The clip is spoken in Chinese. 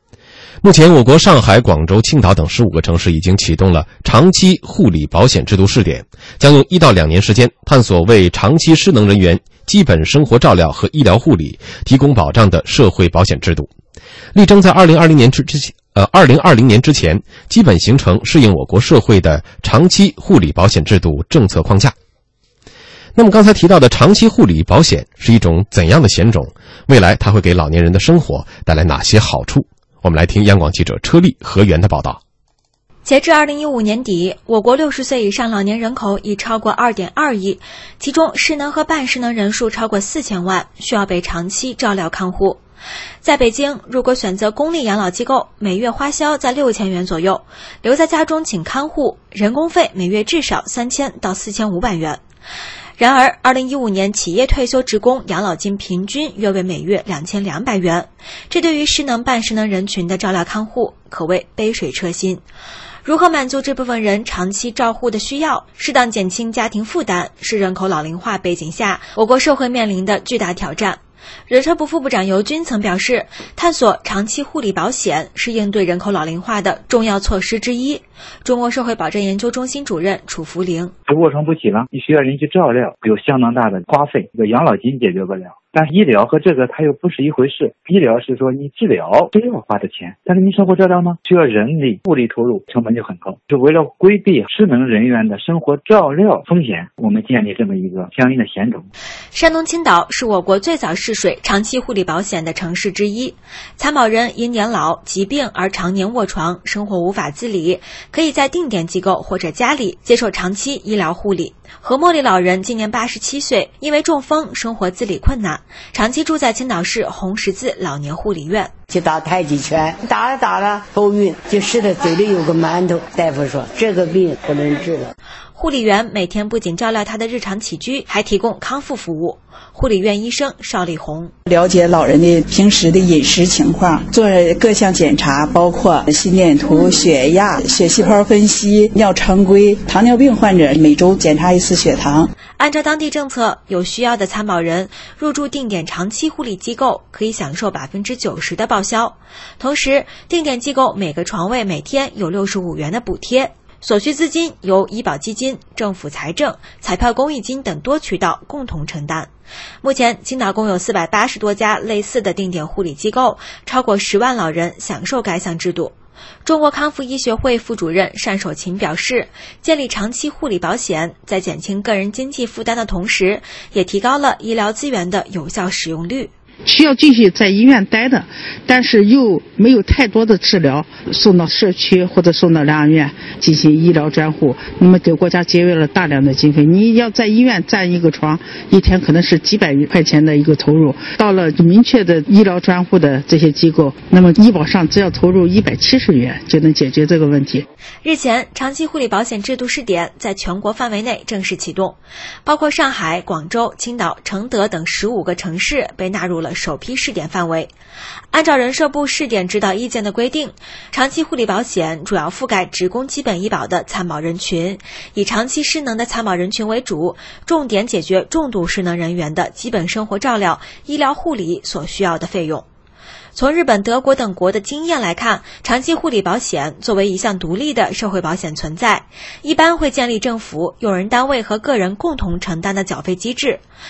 目前，我国上海、广州、青岛等十五个城市已经启动了长期护理保险制度试点，将用一到两年时间，探索为长期失能人员基本生活照料和医疗护理提供保障的社会保险制度。力争在二零二零年之之前，呃，二零二零年之前，基本形成适应我国社会的长期护理保险制度政策框架。那么，刚才提到的长期护理保险是一种怎样的险种？未来它会给老年人的生活带来哪些好处？我们来听央广记者车丽何源的报道。截至二零一五年底，我国六十岁以上老年人口已超过二点二亿，其中失能和半失能人数超过四千万，需要被长期照料看护。在北京，如果选择公立养老机构，每月花销在六千元左右；留在家中请看护，人工费每月至少三千到四千五百元。然而，二零一五年企业退休职工养老金平均约为每月两千两百元，这对于失能半失能人群的照料看护可谓杯水车薪。如何满足这部分人长期照护的需要，适当减轻家庭负担，是人口老龄化背景下我国社会面临的巨大挑战。人社部副部长尤军曾表示，探索长期护理保险是应对人口老龄化的重要措施之一。中国社会保障研究中心主任楚福玲：卧床不起了，你需要人去照料，有相当大的花费，这个养老金解决不了。但医疗和这个它又不是一回事。医疗是说你治疗都要花的钱，但是你生活照料吗，需要人力物力投入，成本就很高。是为了规避失能人员的生活照料风险，我们建立这么一个相应的险种。山东青岛是我国最早试水长期护理保险的城市之一。参保人因年老疾病而常年卧床，生活无法自理，可以在定点机构或者家里接受长期医疗护理。何茉莉老人今年八十七岁，因为中风，生活自理困难。长期住在青岛市红十字老年护理院，去打太极拳，打着打着头晕，就吃的嘴里有个馒头。大夫说这个病不能治了。护理员每天不仅照料他的日常起居，还提供康复服务。护理院医生邵丽红了解老人的平时的饮食情况，做各项检查，包括心电图、血压、血细胞分析、尿常规。糖尿病患者每周检查一次血糖。按照当地政策，有需要的参保人入住定点长期护理机构，可以享受百分之九十的报销。同时，定点机构每个床位每天有六十五元的补贴。所需资金由医保基金、政府财政、彩票公益金等多渠道共同承担。目前，青岛共有四百八十多家类似的定点护理机构，超过十万老人享受该项制度。中国康复医学会副主任单守勤表示，建立长期护理保险，在减轻个人经济负担的同时，也提高了医疗资源的有效使用率。需要继续在医院待的，但是又没有太多的治疗，送到社区或者送到疗养院进行医疗专户，那么给国家节约了大量的经费。你要在医院占一个床，一天可能是几百块钱的一个投入。到了明确的医疗专户的这些机构，那么医保上只要投入一百七十元就能解决这个问题。日前，长期护理保险制度试点在全国范围内正式启动，包括上海、广州、青岛、承德等十五个城市被纳入了。首批试点范围，按照人社部试点指导意见的规定，长期护理保险主要覆盖职工基本医保的参保人群，以长期失能的参保人群为主，重点解决重度失能人员的基本生活照料、医疗护理所需要的费用。从日本、德国等国的经验来看，长期护理保险作为一项独立的社会保险存在，一般会建立政府、用人单位和个人共同承担的缴费机制。